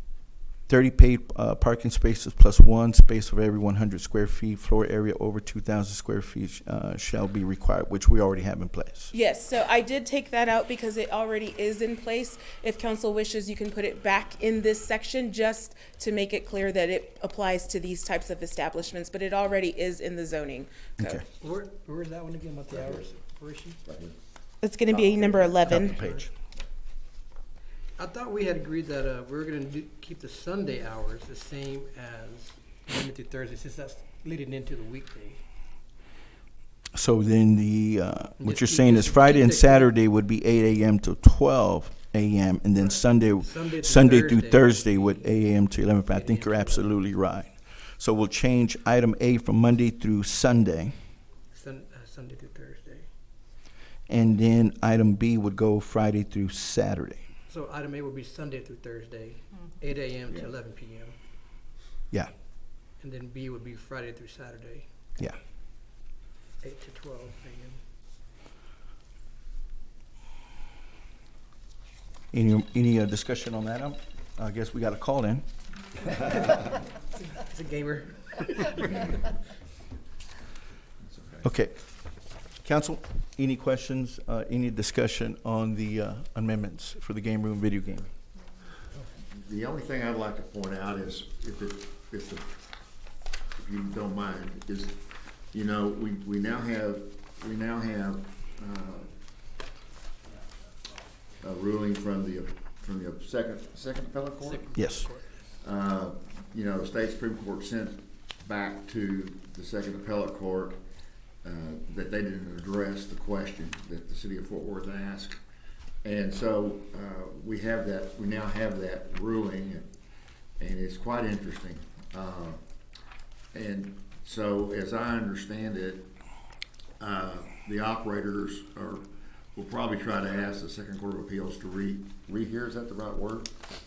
30 paid uh, parking spaces plus one space for every 100 square feet. Floor area over 2,000 square feet uh, shall be required, which we already have in place. Yes, so I did take that out because it already is in place. If council wishes, you can put it back in this section just to make it clear that it applies to these types of establishments, but it already is in the zoning Okay. code. Where, where's that one again, what the hours, where is she? It's gonna be number Top eleven. of page. I thought we had agreed that, uh, we were gonna do, keep the Sunday hours the same as Monday through Thursday, since that's leading into the weekday. So then the, uh, what Just you're keep- saying is just Friday keep and it- Saturday would be 8 a.m. to 12 a.m. and then Sunday, Sunday through Sunday through Thursday. Thursday would 8 a.m. to 11. I 8 think a.m. you're to 11. absolutely right. So we'll change item A from Monday through Sunday. Sun, uh, Sunday through Thursday. And then item B would go Friday through Saturday. So item A would be Sunday through Thursday, eight AM to eleven PM. Yeah, And then B would be Friday through Saturday, yeah. eight to twelve AM. Any, any uh, discussion on that? Um, I guess we got a call in. It's a gamer. Okay. Council, any questions, uh, any discussion on the uh, amendments for the game room video game? The only thing I'd like to point out is, if it, if the, if you don't mind, is, you know, we, we now have, we now have, uh, a ruling from the, from the second, second appellate court? Yes. Uh, you know, the state Supreme Court sent back to the second appellate court, uh, that they didn't address the question that the city of Fort Worth asked. And so, uh, we have that, we now have that ruling, and it's quite interesting. Uh, and so, as I understand it, uh, the operators are, will probably try to ask the second court of appeals to re, rehear, is that the right word?